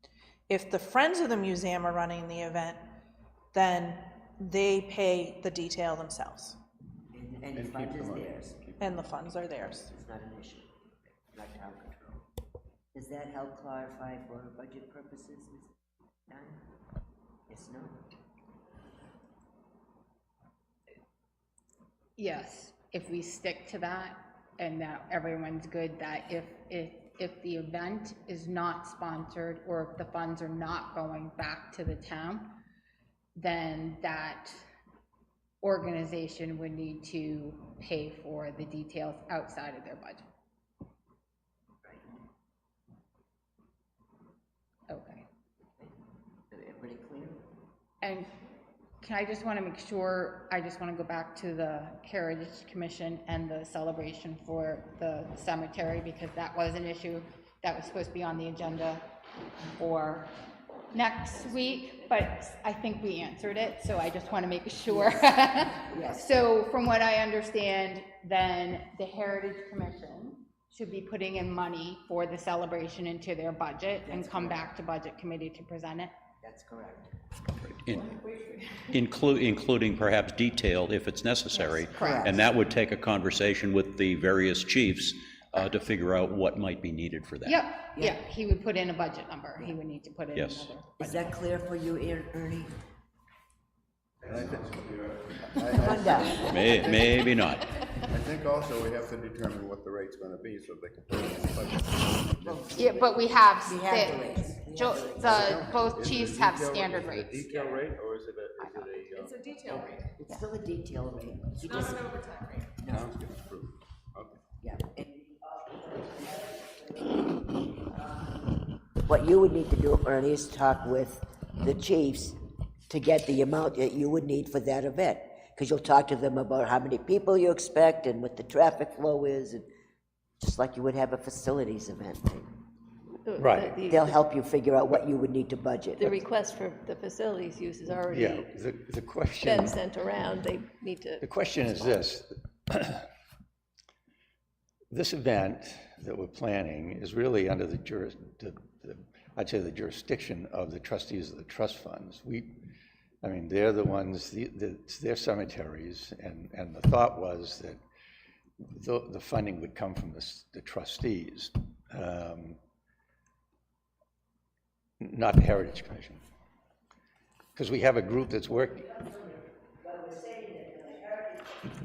If the Friends of the Museum are running the event, then they pay the detail themselves, And- And the fund is theirs, and the funds are theirs. it's not an issue, not town control. Does that help clarify for budget purposes, Ms. Dunn? Yes, no? Yes, if we stick to that and that everyone's good, that if, if, if the event is not sponsored or if the funds are not going back to the town, then that organization would need to pay for the details outside of their budget. Okay. Everybody clear? And can I just want to make sure, I just want to go back to the Heritage Commission and the celebration for the cemetery, because that was an issue that was supposed to be on the agenda for next week, but I think we answered it, so I just want to make sure. So from what I understand, then the Heritage Commission should be putting in money for the celebration into their budget and come back to Budget Committee to present it. That's correct. In- inclu- Including perhaps detail if it's necessary. correct. And that would take a conversation with the various chiefs uh, to figure out what might be needed for that. Yep, yeah, he would put in a budget number, he would need to put in Yes. another. Is that clear for you, Er- Ernie? I, Linda? May- Maybe not. I, I think also we have to determine what the rate's gonna be, so they can put it in the budget. Yeah, but we have, We have the rates. We have Jo- the rates. the, both Is it a chiefs have detail- standard is it a rates. Detail rate, or is it a, is it a? uh, It's a detail rate, It's still a detail rate. He not just, an overtime rate. Town's gonna approve. Okay. yeah. What you would need to do, Ernie, is talk with the chiefs to get the amount that you would need for that event. Because you'll talk to them about how many people you expect and what the traffic flow is, and just like you would have a facilities event. Right. They'll help you figure out what you would need to budget. The request for the facilities use has Yeah, already the, the question, been sent around, they need to. the question is this. This event that we're planning is really under the juris, the, the- I'd say the jurisdiction of the trustees of the trust funds. We, I mean, they're the ones, the, the- it's their cemeteries, and, and the thought was that the, the funding would come from the, s- the trustees, um, not the Heritage Commission. Because we have a group that's working,